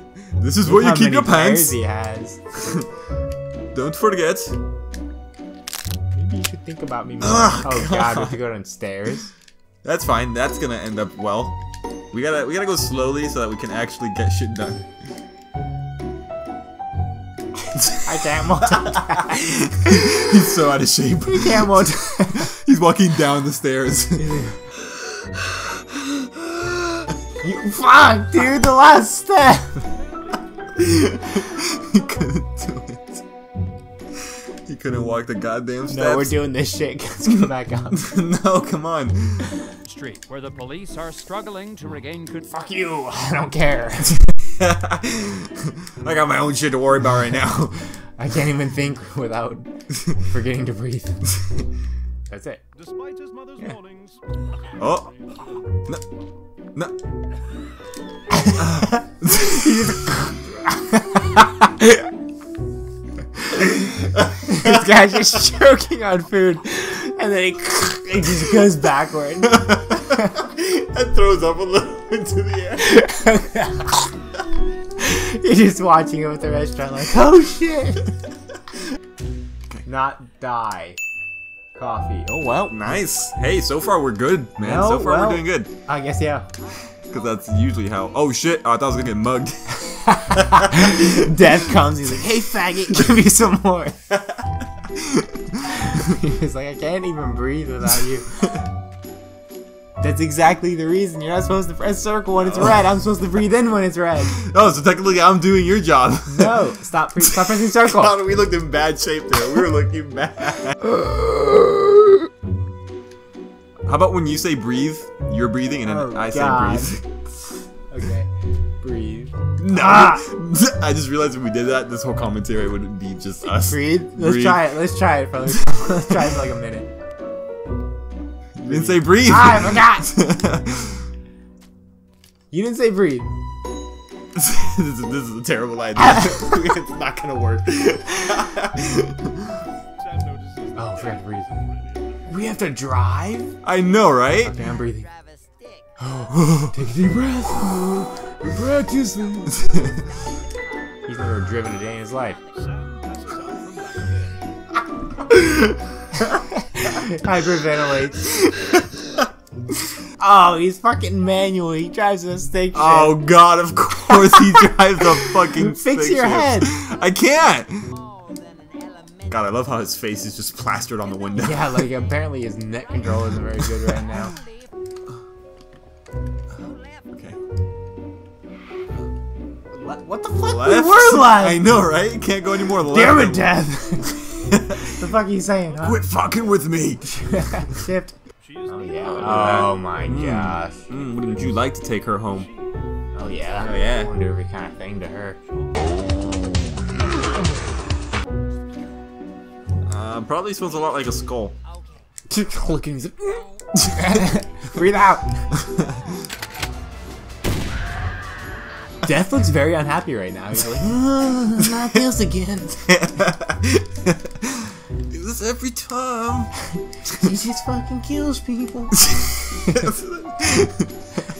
this is where you keep your pants. he has. Don't forget. Maybe you should think about me more. Ugh, oh god, we have to go downstairs. That's fine. That's gonna end up well. We gotta we gotta go slowly so that we can actually get shit done. I can't multitask. He's so out of shape. He can't multitask. He's walking down the stairs. You, fuck, dude, the last step. he couldn't do it. He couldn't walk the goddamn steps. No, we're doing this shit. Let's go back up. no, come on. Street, where the police are struggling to regain control. Fuck you. I don't care. I got my own shit to worry about right now. I can't even think without forgetting to breathe. That's it. Despite his mother's warnings, Oh. No. No. This guy's just choking on food, and then he, he just goes backward. and throws up a little into the air. You're just watching him at the restaurant, like, oh shit. Not die. Coffee. Oh well. Nice. Hey, so far we're good, man. No, so oh, far well- we're doing good. I guess yeah. Because that's usually how. Oh shit! I thought I was gonna get mugged. Death comes. He's like, "Hey, faggot, give me some more." he's like, "I can't even breathe without you." That's exactly the reason you're not supposed to press circle when it's red. I'm supposed to breathe in when it's red. oh, so technically I'm doing your job. No, stop, pre- stop pressing circle. God, we looked in bad shape there. We were looking bad. How about when you say breathe, you're breathing, and then Oh, I God. say breathe? Okay, breathe. Nah, Ah! I just realized if we did that, this whole commentary would be just us. Breathe. Let's Breathe. try it. Let's try it for like, let's try it for like a minute. You didn't say breathe. Ah, I forgot. You didn't say breathe. this, is, this is a terrible idea. it's not gonna work. Oh, I forgot to breathe. We have to drive. I know, right? Okay, I'm breathing. Drive a stick. Take a deep breath. We're practicing. He's never driven a day in his life. Hyperventilates. oh, he's fucking manual. He drives a steak shift. Oh god, of course he drives a fucking stick. Fix stick your shift. head. I can't. More than an elementary. God, I love how his face is just plastered on the window. Yeah, like apparently his neck control isn't very good right now. Okay. What, what the fuck? Left. We were live. I know, right? You can't go any more left. Damn it, than- Death. the fuck are you saying, huh? Quit fucking with me. Shift. She Oh yeah. Oh my gosh. Mm, would you like to take her home? Oh yeah. Oh, yeah. I wanna do every kind of thing to her. Uh, probably smells a lot like a skull. Looking. Breathe out. Death looks very unhappy right now. He's like, "Ah, not this again. Do this every time. He just fucking kills people.